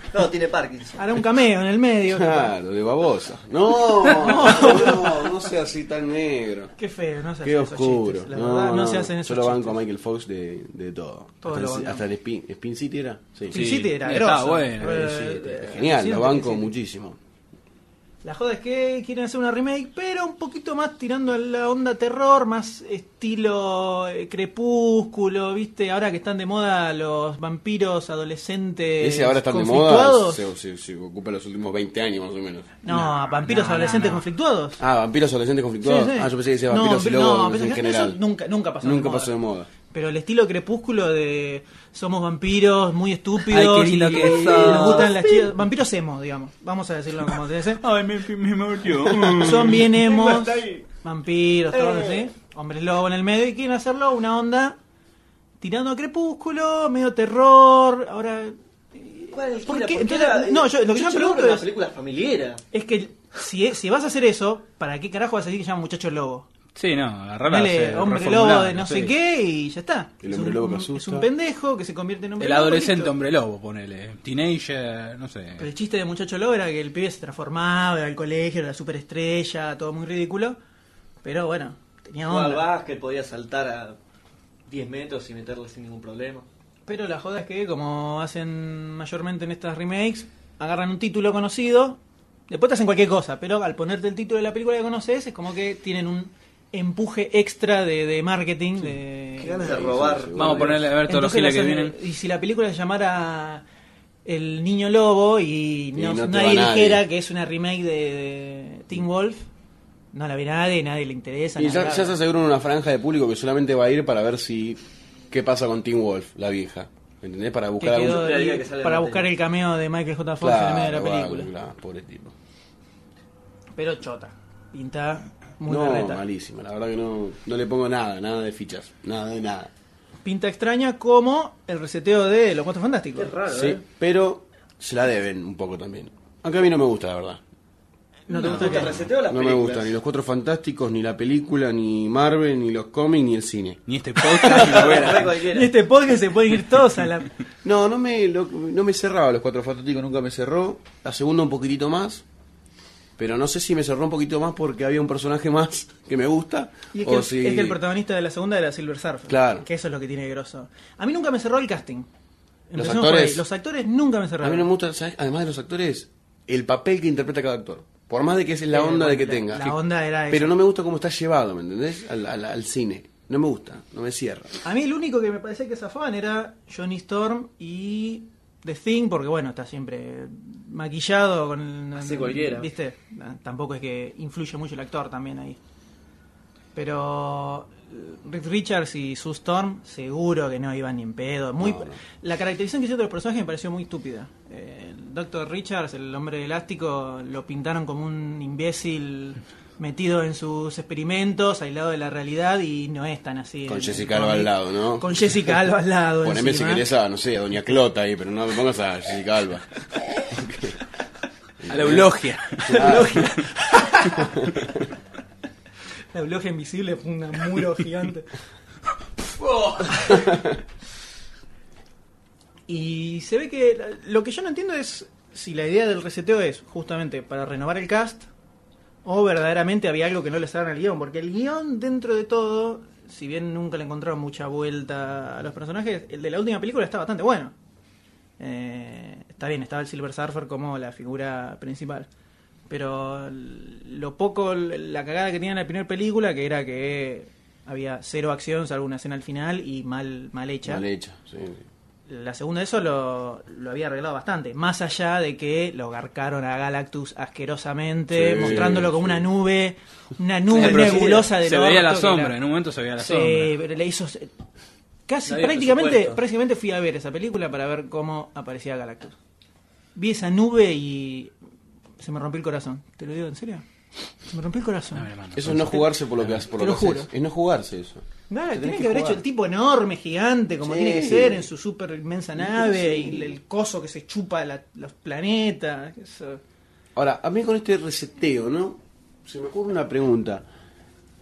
No, tiene Parkinson. Hará un cameo en el medio. Claro, de babosa. No, no, no sea así tan negro. Qué feo, no se Qué hacen esos oscuro. chistes, la verdad, no, se hacen Yo esos lo banco a chistes. Michael Fox de, de todo. Todo hasta, lo el- bancamos. hasta el Spin, Spin City era. Sí. Sí, sí, era Está grosso. bueno, Eh, sí, eh, Genial, sí, lo sí, banco sí. muchísimo. La joda es que quieren hacer una remake, pero un poquito más tirando a la onda terror, más estilo eh, crepúsculo, ¿viste? Ahora que están de moda los vampiros adolescentes. Ese ahora está de moda, conflictuados. se, se- se ocupa los últimos 20 años más o menos. No, vampiros no, adolescentes no. conflictuados. Ah, vampiros adolescentes conflictuados. Sí, sí. Ah, yo pensé que decía No, vampiros y vampiro- lobos no, en pensé que- general. eso nunca- nunca pasó de Nunca moda. pasó de moda. Pero el estilo crepúsculo de somos vampiros muy estúpidos Ay, qué lindo y que nos sos. gustan las chicas. Vampiros emo, digamos. Vamos a decirlo como debe ser. Ay, me, me mordió. Son bien emos, vampiros, todo así. Hombres lobo en el medio y quieren hacerlo una onda tirando a crepúsculo, medio terror. Ahora, ¿Cuál ¿Por qué? Entonces, no, yo- lo que yo me pregunto es... una es- película familiar. es que si, si vas a hacer eso, ¿para qué carajo vas a decir que se llama muchacho lobo? Sí, no, agarrarla. Dale, hombre lobo de no sé qué y ya está. El Es hombre un- lobo que un- asusta. Es un pendejo que se convierte en hombre El lobo, adolescente listo. hombre lobo, ponele. Teenager, no sé. Pero el chiste de Muchacho Lobo era que el pibe se transformaba, era el colegio, era la superestrella, todo muy ridículo. Pero bueno, tenía Jugaba al onda. básquet, podía saltar a 10 metros y meterle sin ningún problema. Pero la joda es que, como hacen mayormente en estas remakes, agarran un título conocido, después te hacen cualquier cosa, pero al ponerte el título de la película que conoces, es como que tienen un empuje extra de, de marketing. De... Qué ganas de robar. sí, Vamos a ponerle a ver todos los giles Entonces la que hacen- vienen. Y si la película se llamara El Niño Lobo y, no- no te nadie va nadie. dijera que es una remake de, de Teen Wolf, no la ve nadie, nadie le interesa. Y nadie ya, ya se habla. aseguró una franja de público que solamente va a ir para ver si. ¿Qué pasa con Tim Wolf, la vieja? ¿Entendés? Para Que buscar algún. quedó Esperaría ahí que salga para la buscar tele. el cameo de Michael J. Fox en el medio de la Claro, película. claro, pobre tipo. Pero chota, pinta muy no, berreta. malísima. La verdad que no, no le pongo nada, nada de fichas. Nada de nada. Pinta extraña como el reseteo de Los Cuatro Fantásticos. Es raro, Sí, ¿eh? pero se la deben un poco también. Aunque a mí no me gusta, la verdad. No te ¿No gusta te que- reseteo las No me películas? gusta ni los Cuatro Fantásticos, ni la película, ni Marvel, ni los cómics, ni el cine. Ni este podcast ni la Re vera. cualquiera. Y este podcast se pueden ir todos a la... No, no me, lo- no me cerraba los Cuatro Fantásticos, nunca me cerró. La segunda un poquitito más. Pero no sé si me cerró un poquito más porque había un personaje más que me gusta. Y es o que, el- si- es que el protagonista de la segunda era Silver Surfer. Claro. Que eso es lo que tiene de grosso. A mí nunca me cerró el casting. Empecemos Los actores. por ahí. Los actores nunca me A cerraron. mí no me gusta, ¿sabes? además de los actores, el papel que interpreta cada actor. Por más de que esa es la Eh, onda bueno, de que la- tenga. la Que- onda era Pero esa. no me gusta cómo está llevado, ¿me entendés? Al, al- al cine. No me gusta, no me cierra. A mí el único que me parecía que zafaban era Johnny Storm y The Thing, porque bueno, está siempre maquillado con... Hace cualquiera. ¿Viste? Ah, Tampoco es que influye mucho el actor también ahí. Pero eh, Rick Richards y Sue Storm seguro que no iban ni en pedo. Muy, No, no. La caracterización que hicieron de los personajes me pareció muy estúpida. Eh, el Dr. Richards, el hombre elástico, lo pintaron como un imbécil metido en sus experimentos, aislado de la realidad y no es tan así. Con en- Jessica en Alba al cómic. lado, ¿no? Con Jessica Alba al lado. Poneme si encima. querés a, no sé, a Doña Clota ahí, pero no me pongas a Jessica Alba. A la eulogia. La bloja invisible fue un muro gigante. y se ve que la- lo que yo no entiendo es si la idea del reseteo es justamente para renovar el cast o verdaderamente había algo que no le estaban al guión, porque el guión dentro de todo, si bien nunca le encontraron mucha vuelta a los personajes, el de la última película está bastante bueno. Eh, está bien, estaba el Silver Surfer como la figura principal. Pero lo poco, la cagada que tenía en la primera película, que era que había cero acción, salvo una escena al final y mal, mal hecha. Mal hecha, sí. La segunda, eso lo, lo había arreglado bastante. Más allá de que lo garcaron a Galactus asquerosamente, Sí, mostrándolo como sí. una nube, una Sí, nube pero sí, nebulosa de Se veía la orto que era- sombra, en un momento se veía la Sí, sombra. pero le hizo. Casi, No había prácticamente, presupuesto. prácticamente fui a ver esa película para ver cómo aparecía Galactus. Vi esa nube y se me rompió el corazón. ¿Te lo digo en serio? Se me rompió el corazón. A ver, hermano. Eso es Ah, no jugarse por lo que haces. por Te lo lo que juro. haces. Es no jugarse eso. Nada, Tenés tiene que que haber jugar. hecho el tipo enorme, gigante, como Sí. tiene que ser, en su super inmensa nave, y el coso que se chupa la- los planetas. qué sé yo. Ahora, a mí con este reseteo, ¿no? Se me ocurre una pregunta.